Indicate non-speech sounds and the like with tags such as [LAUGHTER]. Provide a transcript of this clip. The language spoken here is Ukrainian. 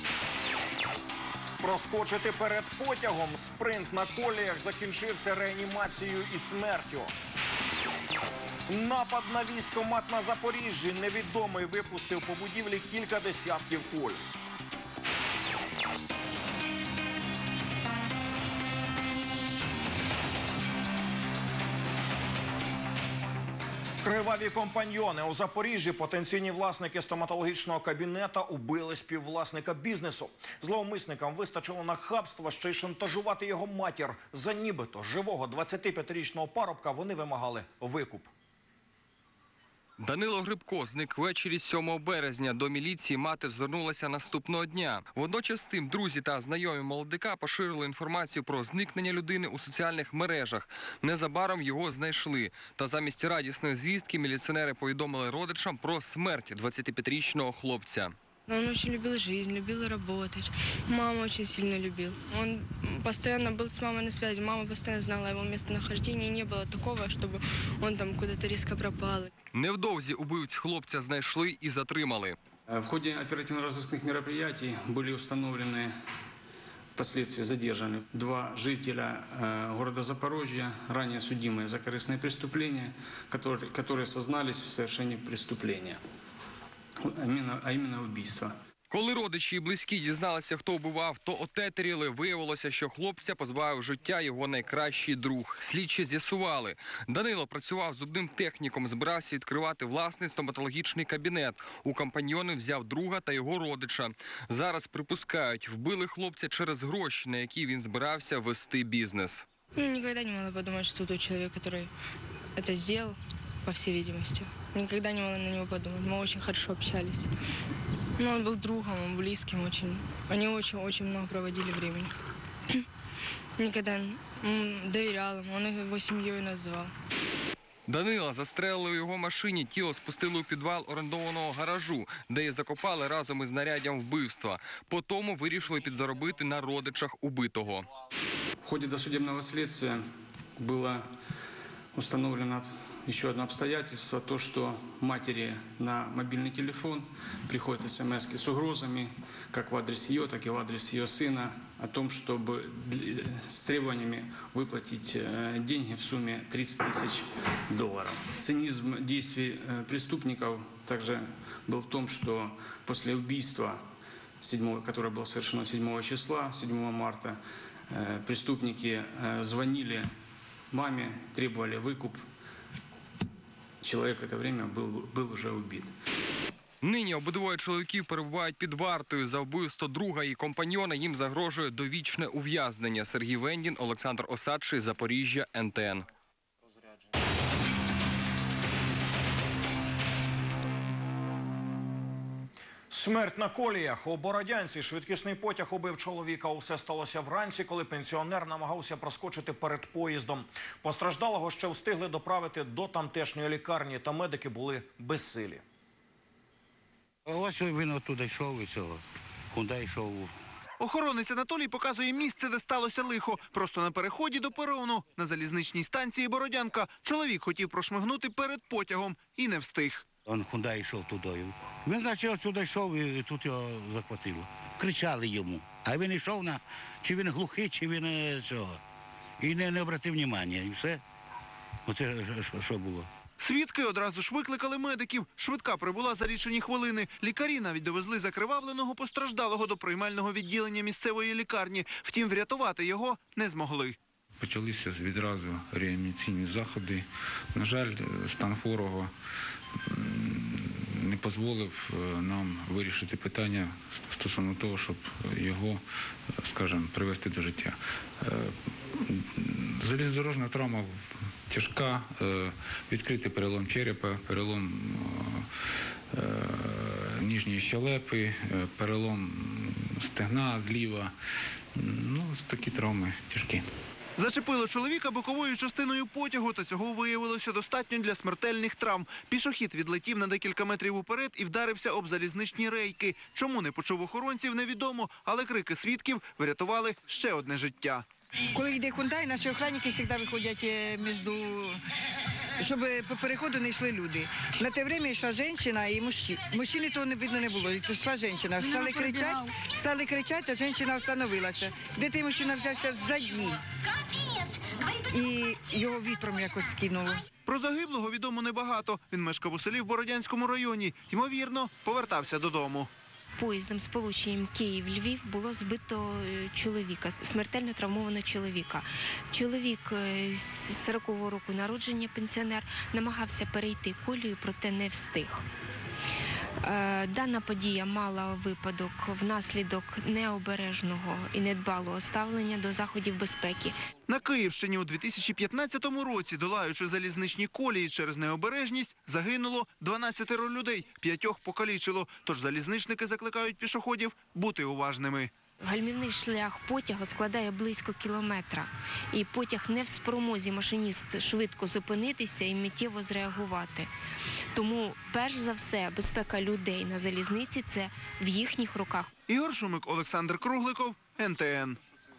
Проскочити перед потягом спринт на коліях закінчився реанімацією і смертю. Напад на військомат на Запоріжжі невідомий випустив по будівлі кілька десятків куль. Криваві компаньйони у Запоріжжі потенційні власники стоматологічного кабінета убили співвласника бізнесу. Зловмисникам вистачило нахабства ще й шантажувати його матір. За нібито живого 25-річного парубка вони вимагали викуп. Данило Грибко зник ввечері 7 березня. До міліції мати звернулася наступного дня. Водночас, тим друзі та знайомі молодика поширили інформацію про зникнення людини у соціальних мережах. Незабаром його знайшли. Та замість радісної звістки міліціонери повідомили родичам про смерть 25-річного хлопця. Ну, он очень любил жизнь, любил роботи. Мама очень сильно любил. Он постоянно был з мамой на связи. Мама постійно знала його его местонахождение. Не було такого, щоб он там куда-то резко пропал. Невдовзі убивць хлопця знайшли і затримали. Е, в ході оперативно-розыскных мероприятий були встановлені впоследствии задержаны два жителя е, города Запорожья, ранее судимые за корыстные преступления, которые, которые сознались в совершении преступления, а именно убийства. Коли родичі і близькі дізналися, хто вбивав, то отетеріли. Виявилося, що хлопця позбавив життя його найкращий друг. Слідчі з'ясували. Данило працював зубним техніком, збирався відкривати власний стоматологічний кабінет. У компаньйони взяв друга та його родича. Зараз припускають, вбили хлопця через гроші, на які він збирався вести бізнес. Ну, Ніколи не могла подумати, що тут чоловік, який це зробив, по всій відомості. Ніколи не могла на нього подумати. Ми дуже добре спілкувалися. Ну, он был другом, близким очень. Они очень-очень много проводили времени. [CLEARS THROAT] Никогда он доверял ему, он его семьей назвал. Данила застрелили у його машині. Тіло спустили у підвал орендованого гаражу, де її закопали разом із нарядом вбивства. По тому вирішили підзаробити на родичах убитого. В ході досудебного слідства було встановлено еще одно обстоятельство, то, что матери на мобильный телефон приходят смс с угрозами, как в адрес ее, так и в адрес ее сына, о том, чтобы с требованиями выплатить э, деньги в сумме 30 тысяч долларов. Цинизм действий э, преступников также был в том, что после убийства 7, которое было совершено 7 числа, 7 марта, э, преступники звонили маме, требовали выкуп. человек в это время был, был уже убит. Нині обидвоє чоловіків перебувають під вартою за вбивство друга і компаньона Їм загрожує довічне ув'язнення. Сергій Вендін, Олександр Осадший, Запоріжжя, НТН. Смерть на коліях у Бородянці. Швидкісний потяг убив чоловіка. Усе сталося вранці, коли пенсіонер намагався проскочити перед поїздом. Постраждалого ще встигли доправити до тамтешньої лікарні, та медики були безсилі. Ось він оттуда йшов і цього. Хундай йшов. Охоронець Анатолій показує місце, де сталося лихо. Просто на переході до перону на залізничній станції Бородянка. Чоловік хотів прошмигнути перед потягом і не встиг. Он Хундай йшов туди. Він, значить, отсюди йшов і тут його захватило. Кричали йому. А він йшов на чи він глухий, чи він е, цього. І не, не обратив уваги. І все. Оце що- було. Свідки одразу ж викликали медиків. Швидка прибула за лічені хвилини. Лікарі навіть довезли закривавленого постраждалого до приймального відділення місцевої лікарні. Втім, врятувати його не змогли. Почалися відразу реанімаційні заходи. На жаль, стан хворого дозволив е, нам вирішити питання стосовно того, щоб його, е, скажімо, привести до життя. Е, Залізнодорожна травма тяжка, відкритий перелом черепа, перелом ніжньої щелепи, перелом стегна зліва. Ну, такі травми тяжкі. Зачепило чоловіка боковою частиною потягу, та цього виявилося достатньо для смертельних травм. Пішохід відлетів на декілька метрів уперед і вдарився об залізничні рейки. Чому не почув охоронців, невідомо, але крики свідків врятували ще одне життя. Коли йде Хундай, наші охранники завжди виходять е, між щоб по переходу не йшли люди. На те время йшла жінка і мужчина. Мужчини того не видно не було. То йшла жінка. Стали кричати, стали кричати, а жінка встановилася. Де той мужчина взявся ззаді. І його вітром якось кинуло. Про загиблого відомо небагато. Він мешкав у селі в Бородянському районі. Ймовірно, повертався додому. Поїздом сполученням Київ-Львів було збито е, чоловіка, смертельно травмовано чоловіка. Чоловік е, з 40-го року народження, пенсіонер, намагався перейти колію, проте не встиг. Е, Дана подія мала випадок внаслідок необережного і недбалого ставлення до заходів безпеки. На Київщині у 2015 році, долаючи залізничні колії через необережність, загинуло 12 людей, п'ятьох покалічило. Тож залізничники закликають пішоходів бути уважними. Гальмівний шлях потягу складає близько кілометра, і потяг не в спромозі машиніст швидко зупинитися і миттєво зреагувати. Тому, перш за все, безпека людей на залізниці це в їхніх руках. Ігор Шумик, Олександр Кругликов, НТН.